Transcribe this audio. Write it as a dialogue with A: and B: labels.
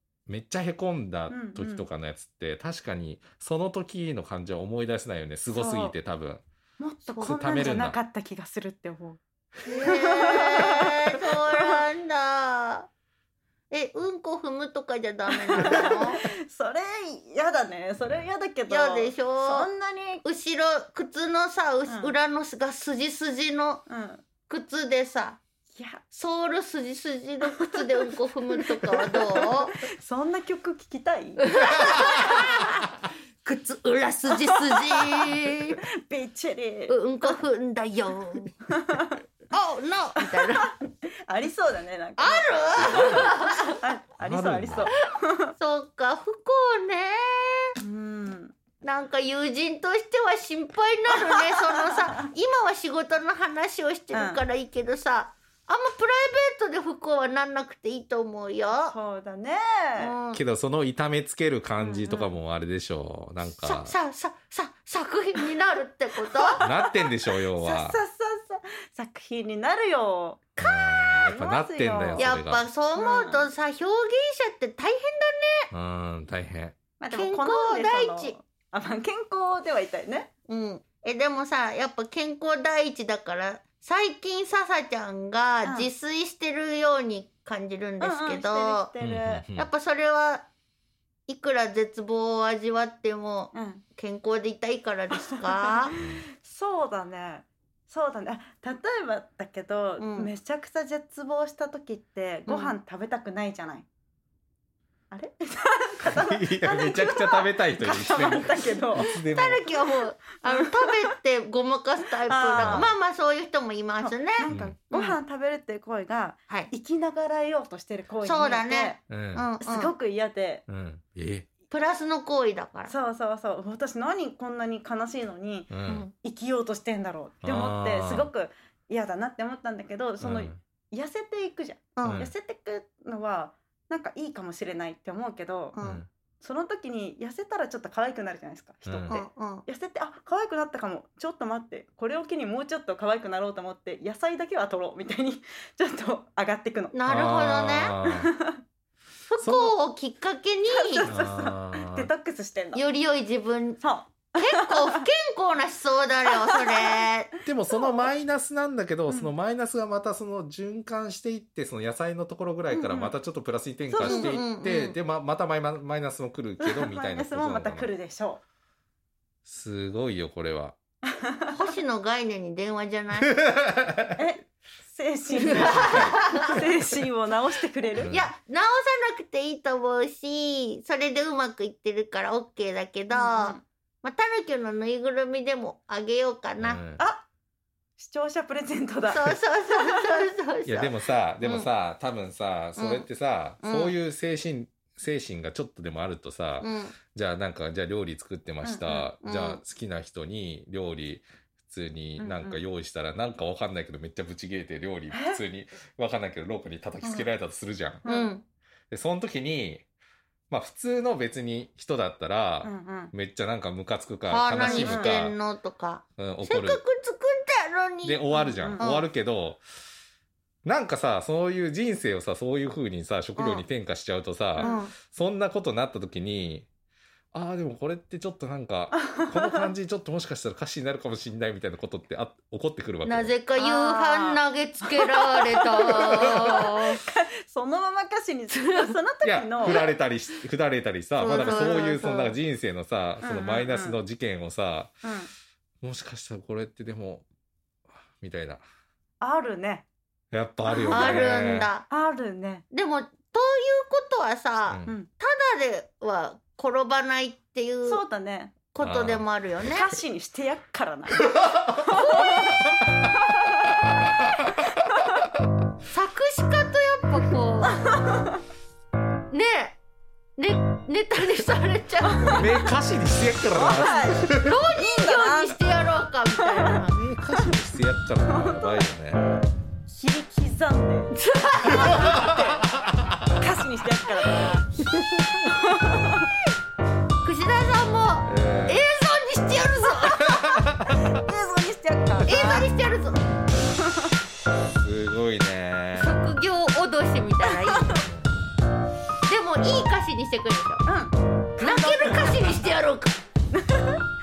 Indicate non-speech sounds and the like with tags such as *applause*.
A: めっちゃへこんだ時とかのやつって、確かにその時の感じは思い出せないよねすごすぎて多分
B: もっとこんなんじゃなかった気がするって思う。
C: へえー、そうなんだ。え、うんこ踏むとかじゃダメなの
B: それ嫌だね。それ嫌だけど。
C: 嫌でしょ
B: そんなに。
C: 後ろ、靴のさ、うし
B: うん
C: 裏のが筋筋の
B: うん。
C: 靴でさ、
B: いや、
C: ソール筋筋の靴でうんこ踏むとかはど
B: *laughs*
C: う
B: そんな曲聞きたい。
C: 靴裏筋筋、
B: びっちり
C: う。うんこ踏んだ
B: *laughs*
C: よ。oh no! みたいな。
B: ありそうだね。なんか。ある。ありそう、ありそう。
C: そうか、不幸ね。
B: うん。
C: なんか友人としては心配になる
B: *laughs*
C: ねそのさ今は仕事の話をしてるからいいけどさ、あんまプライベートで不幸はなんなくていいと思うよ。
B: そうだね。
C: うん
A: けどその痛めつける感じとかもあれでしょう、なん
C: さ
A: か
C: さささ作品になるってこと
A: *laughs* なってんでしょう要
B: さ
A: は
B: さささ作品になるよ。
A: やっぱなってんだよそれ
C: や
A: が
C: っぱそう思うとさ、表現者って大変
A: うん大変
B: まあ
C: 健康
B: 好んでその
C: 第一
B: あ、まあ健康ではいたいね。
C: うん、えでもさやっぱ健康第一だから最近笹ちゃんが
B: うん
C: 自炊してるように感じるんですけど、
B: うんうんしてるしてる。
A: うんうんうん
C: やっぱそれはいくら絶望を味わっても
B: うん、
C: 健康でいたいからですか
B: そうだね。そうだね。あ例えばだけど、
C: うん
B: めちゃくちゃ絶望した時って
C: うん
B: ご飯食べたくないじゃない。あれ？ *laughs*
A: いやめちゃくちゃ食べたいという
B: 固まったけど
A: い。つでも
C: たぬきはもうあの食べてごまかすタイプだから
B: あー
C: まあまあそういう人もいますね。
B: なんかご飯食べるっていう行為が
C: はい、
B: 生きながらえようとしてる行為
C: そうだ
B: に見え
C: ね
B: て
A: うん
C: うんうん、
B: すごく嫌で、
A: うんえ
C: プラスの行為だから。
B: そうそうそう私何こんなに悲しいのに
A: うん、
C: うん
B: 生きようとしてんだろうって思って
A: あー
B: すごく嫌だなって思ったんだけどそ
A: う
B: の、
A: ん
B: 痩せていくじゃん、
C: うん
A: うん
B: 痩せてくのはなんかいいかもしれないって思うけど、
C: うん
B: その時に痩せたらちょっと可愛くなるじゃないですか人って、
A: うん
C: うんうん
B: 痩せてあ可愛くなったかもちょっと待ってこれを機にもうちょっと可愛くなろうと思って野菜だけは取ろうみたいにちょっと上がっていくの
C: なるほどね。 *laughs*
A: ね
C: 不幸をきっかけに
A: あー
B: デトックスしてんの
C: より良い自分。
B: *laughs*
C: 結
B: そう
C: 構不健康な思想だよそれ。
A: でもそのマイナスなんだけど、
B: うん
A: そのマイナスがまたその循環していってその野菜のところぐらいから
B: うんうん
A: またちょっとプラスに転換して
C: そうそう
A: い
C: うん
A: っ
C: うん
A: て、
C: うん
A: でままたマイママイナスも来る
C: *laughs*
A: けどみ
B: マ
A: た
B: イ
A: い
B: ナ
A: な
B: ス
A: こと
B: も
A: な
B: *laughs* ま
A: のか
B: た
A: な
B: 来るでしょ
A: すごいよこれは
C: 星野概念に電話じゃない。
B: うえ精
A: *laughs*
B: 神精神を治してくれる
A: うん
C: いや直さなくていいと思うしそれでうまくいってるから OK だけど、
B: うんうん
C: まあ、タヌキのぬいぐるみでもあげようか *laughs* な、
A: うん
B: あ視聴者プレゼントだ
C: そうそうそうそうそう
A: いやでもさでもさ、多分さそれってさ、
C: うん
A: そういう精神精神がちょっとでもあるとさ、
C: うん
A: じゃあなんかじゃあ料理作ってました、
C: うんうん
A: じゃ
C: うん
A: あ好きな人に料理普通になん
B: うんう
A: か
B: ん
A: 用意したらなんかわかんないけどめっちゃブチ切れて料理
B: え
A: 普通にわかんないけどロープに叩きつけられたとするじゃん。
C: うん、
A: でその時にまあ普通の別に人だったら、
B: うんうん *laughs*
A: めっちゃなんかムカつく
C: あ
A: か
C: ー
A: 悲
C: 何
A: しむ
C: し
A: か
C: てんのとか
A: うん、
C: せ
A: 怒
C: っかく
A: る
C: 作ったのに
A: で終わるじゃん、
B: うん
A: 終わるけどなんかさそういう人生をさそういう風にさ食料に転嫁しちゃうとさ、
C: うん
A: そんなことになった時に、ああ、でもこれってちょっとなんか、この感じちょっともしかしたら歌詞になるかもしんないみたいなことってあ起こってくるわけよ。
C: なぜか夕飯投げつけら
A: *laughs*
C: れた
B: そのまま歌詞にする
C: *laughs*
B: その
A: いや、
B: 時の
A: 振られたりし、 *laughs* 振られたりさ、
C: そう
A: ま
C: そ
A: あ
C: う
A: だからそういう、
C: そ
A: そ
C: そ
A: うの
C: う
A: なんか人生のさ、
B: うん
A: そのマイナスの事件をさ、
B: うん
A: もしかしたらこれってでも、みたいな。
B: あるね
A: やっぱあるよね。
C: あるん。だ
B: あるね
C: でもということはさ、
A: うん
C: ただでは転ばないっていう
B: そうだね
C: ことでもあるよね
B: 歌詞にしてやっか
C: *laughs*
B: らな
C: 作詞家とやっぱこうねえねネタにされちゃう
A: *laughs* ね、歌詞にしてやっからな。
B: *laughs* はい
C: 今日にしてやろうかみたいな
A: ね、歌詞にしてやっからな。やばいよね。
B: 切り刻んで歌詞にしてやっからな
C: 串田さんも
A: え
C: 映像にしてやるぞ
B: 映像にしてやっから
C: 映像にしてやるぞ
A: ー、すごいね。
C: 職業脅しみたいないいでもいい歌詞に
B: な